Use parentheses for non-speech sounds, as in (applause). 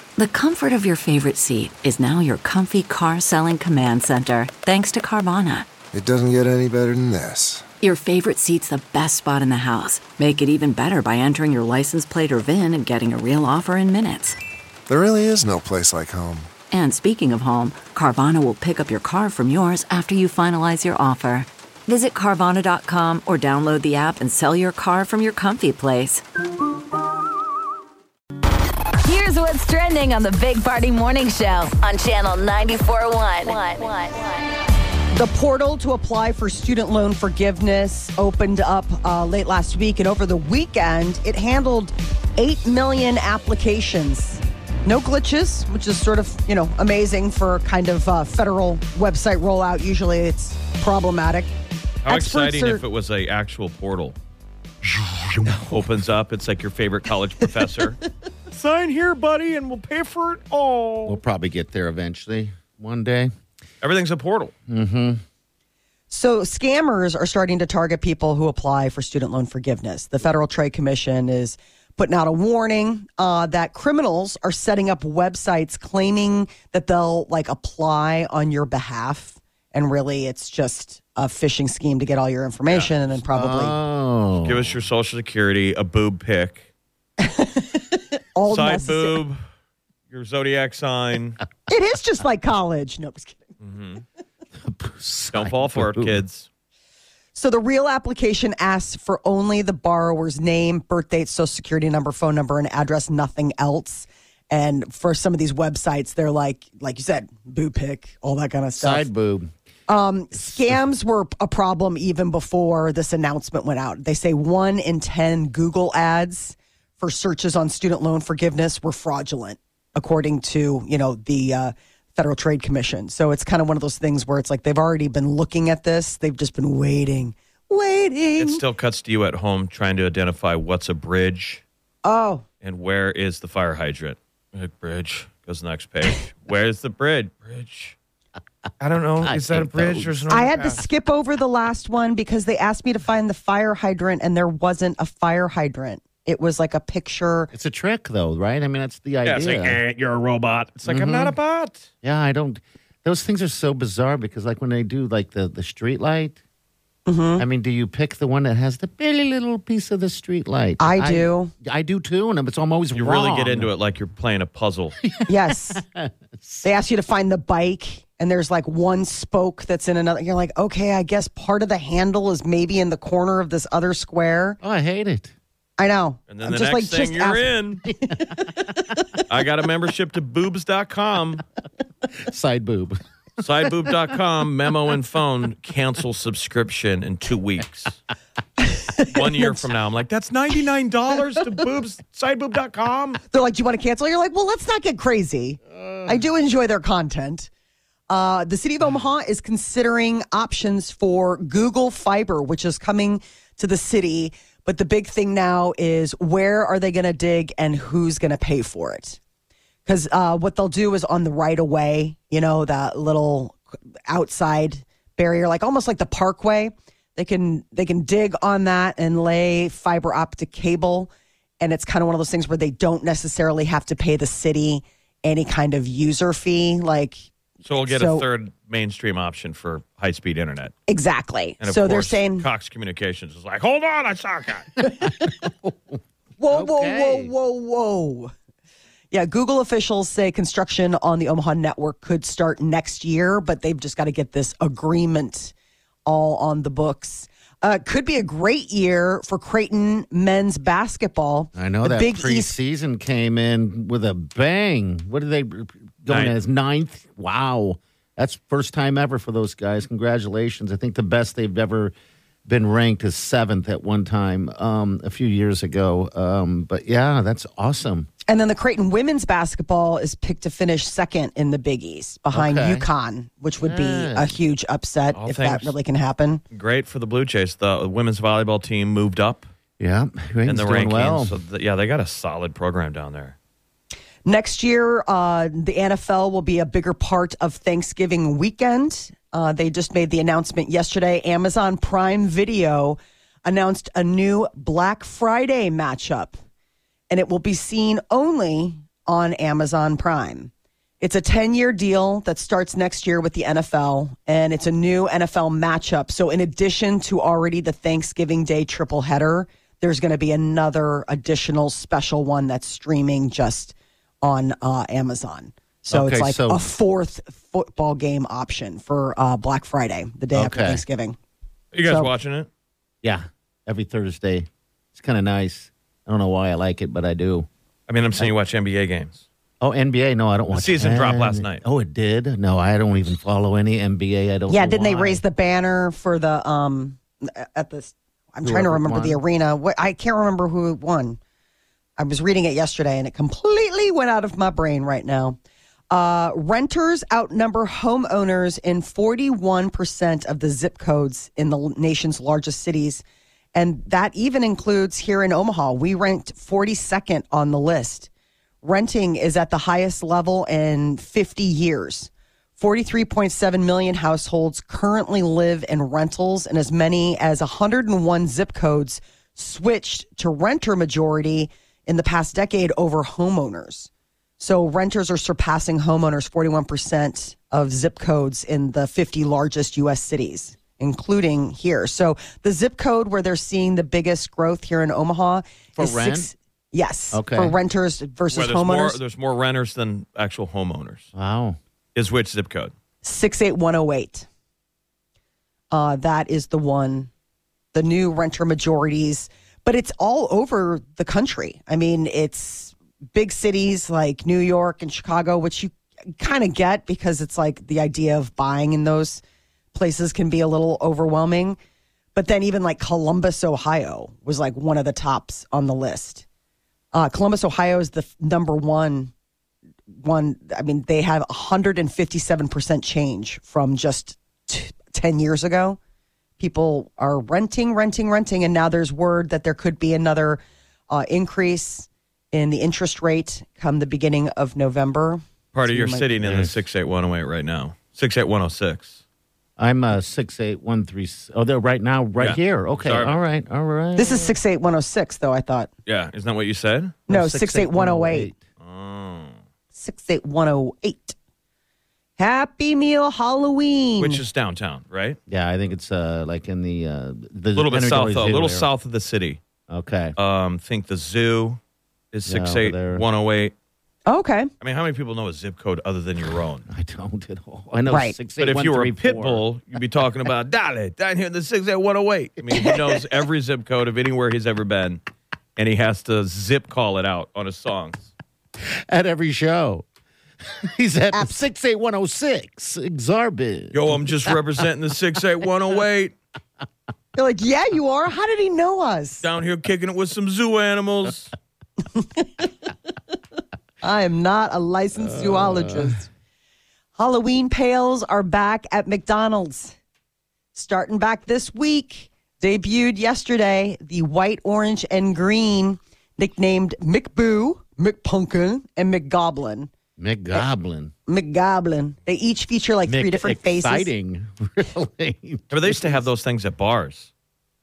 the comfort of your favorite seat is now your comfy car selling command center, thanks to Carvana. It doesn't get any better than this. Your favorite seat's the best spot in the house. Make it even better by entering your license plate or VIN and getting a real offer in minutes. There really is no place like home. And speaking of home, Carvana will pick up your car from yours after you finalize your offer. Visit Carvana.com or download the app and sell your car from your comfy place. Here's what's trending on the Big Party Morning Show on Channel 94.1. The portal to apply for student loan forgiveness opened up uh, late last week, and over the weekend, it handled 8 million applications. No glitches, which is sort of, you know, amazing for kind of uh, federal website rollout. Usually it's problematic. How Experts exciting are- if it was a actual (laughs) portal. Opens up. It's like your favorite college (laughs) professor. Sign here, buddy, and we'll pay for it all. We'll probably get there eventually, one day. Everything's a portal. So scammers are starting to target people who apply for student loan forgiveness. The Federal Trade Commission is putting out a warning uh, that criminals are setting up websites claiming that they'll like apply on your behalf, and really it's just a phishing scheme to get all your information and then probably Oh, Give us your social security, a boob pic, all side necessary. boob, your zodiac (laughs) sign. It is just like college. No, I'm just kidding. Don't fall for it, kids. So the real application asks for only the borrower's name, birth date, social security number, phone number, and address, nothing else. And for some of these websites, they're like, like you said, boo pick, all that kind of stuff. side boob. Scams were a problem even before this announcement went out. They say one in 10 Google ads for searches on student loan forgiveness were fraudulent, according to, you know, the uh, Federal Trade Commission. So it's kind of one of those things where it's like they've already been looking at this. They've just been waiting, waiting. It still cuts to you at home trying to identify what's a bridge oh. and where is the fire hydrant. Uh, Bridge goes to the next page. Where's the bridge? Bridge. I don't know. Is that a bridge or is it I had to skip over the last one because they asked me to find the fire hydrant and there wasn't a fire hydrant. It was like a picture. It's a trick, though, right? I mean, that's the Yeah, idea. it's like, eh, you're a robot. It's like, I'm not a bot. Yeah, I don't. Those things are so bizarre because, like, when they do like the the street light. Mm-hmm. I mean, do you pick the one that has the very little piece of the street light? I do. I, do too, and it's always You wrong. really get into it like you're playing a puzzle. Yes. they asked you to find the bike and there's like one spoke that's in another. You're like, okay, I guess part of the handle is maybe in the corner of this other square. Oh, I hate it. (laughs) I know. And then I'm the just next like, just thing you're ask- in. (laughs) I got a membership to boobs.com, Side boob. sideboob.com, memo and phone, cancel subscription in two weeks. One year from now, I'm like, that's $99 to boobs, sideboob.com. They're like, do you want to cancel? You're like, well, let's not get crazy. I do enjoy their content. Uh, the city of Omaha is considering options for Google Fiber, which is coming to the city. But the big thing now is where are they going to dig and who's going to pay for it? Because uh, what they'll do is on the right of way, you know, that little outside barrier, like almost like the parkway. They can they can dig on that and lay fiber optic cable, and it's kind of one of those things where they don't necessarily have to pay the city any kind of user fee, like So we'll get So- a third mainstream option for high speed internet. exactly. And of So they're course, saying, Cox Communications is like, hold on, I saw a guy. whoa, Okay. whoa, whoa, whoa, whoa. Yeah, Google officials say construction on the Omaha network could start next year, but they've just got to get this agreement all on the books. Uh, could be a great year for Creighton men's basketball. I know the that Big East. preseason came in with a bang. What are they going Ninth. as ninth? Wow, that's first time ever for those guys. Congratulations! I think the best they've ever been ranked is seventh at one time um, a few years ago. Um, but yeah, that's awesome. And then the Creighton women's basketball is picked to finish second in the Big East behind Okay. UConn, which would be Yeah. a huge upset All if that things- really can happen. Great for the Blue Jays. The women's volleyball team moved up Yeah, in Creighton's the doing rankings. well. So th- yeah, they got a solid program down there. Next year, uh, the NFL will be a bigger part of Thanksgiving weekend. Uh, they just made the announcement yesterday. Amazon Prime Video announced a new Black Friday matchup, and it will be seen only on Amazon Prime. It's a 10 year deal that starts next year with the NFL, and it's a new NFL matchup. So, in addition to already the Thanksgiving Day triple header, there's going to be another additional special one that's streaming just on uh, Amazon. So, Okay, it's like so- a fourth football game option for uh, Black Friday, the day after Okay. Thanksgiving. You guys So- watching it? Yeah, every Thursday. It's kind of nice. I don't know why I like it, but I do. I mean, I'm saying you watch NBA games. Oh, NBA? No, I don't watch. season dropped last any- night. Oh, it did. No, I don't even follow any NBA. I don't. Yeah, know didn't they why. raise the banner for the um at the? I'm trying to Whoever remember the won. arena. What I can't remember who won. I was reading it yesterday and it completely went out of my brain right now. Uh, renters outnumber homeowners in 41% of the zip codes in the nation's largest cities. And that even includes here in Omaha. We ranked 42nd on the list. Renting is at the highest level in 50 years. 43.7 million households currently live in rentals, and as many as 101 zip codes switched to renter majority in the past decade over homeowners. So renters are surpassing homeowners 41% of zip codes in the 50 largest U.S. cities, including here. So the zip code where they're seeing the biggest growth here in Omaha For is rent? Six, yes, Okay. for renters versus Where there's more, homeowners. there's more renters than actual homeowners. Wow. Is which zip code? 68108. Uh, that is the one, the new renter majorities, but it's all over the country. I mean, it's big cities like New York and Chicago, which you kind of get because it's like the idea of buying in those places can be a little overwhelming. But then even like Columbus, Ohio was like one of the tops on the list. Uh, Columbus, Ohio is the f- number one one i mean they have 157% change from just t- 10 years ago people are renting renting renting and now there's word that there could be another uh, increase in the interest rate come the beginning of november Part of So you're you might- sitting in the six eight one oh eight right now. Six eight one oh six. I'm uh six eight one three. Oh, they're right now, right Yeah. here. Okay. Sorry. All right. All right. this is 68106 though i thought Yeah, isn't that what you said? Oh, no 68108 68108 happy meal halloween Which is downtown, right? Yeah, I think it's uh like in the uh the A little bit Henry south, Dolly though, a Zoo little area. south of the city. (laughs) Okay. Um, think the zoo is Yeah, over six eight there. one oh eight. okay I mean, how many people know a zip code other than your own? I don't at all. I know Right. six But eight if one you were a three pit bull, you'd be talking (laughs) about Dolly down here in the six eight one oh eight. I mean, he knows every zip code of anywhere he's ever been, and he has to zip call it out on his songs. at every show. (laughs) He's at six eight one oh six. Exarbid. Yo, I'm (laughs) just representing the six eight one oh eight. you're like yeah you are how did he know us down here kicking it with some zoo (laughs) animals. I am not a licensed zoologist. Halloween pails are back at McDonald's. Starting back this week, debuted yesterday, the white, orange, and green, nicknamed McBoo, McPunkin, and McGoblin. McGoblin. McGoblin. They each feature like three Mc- different faces. exciting. (laughs) Really. But they used to have those things at bars,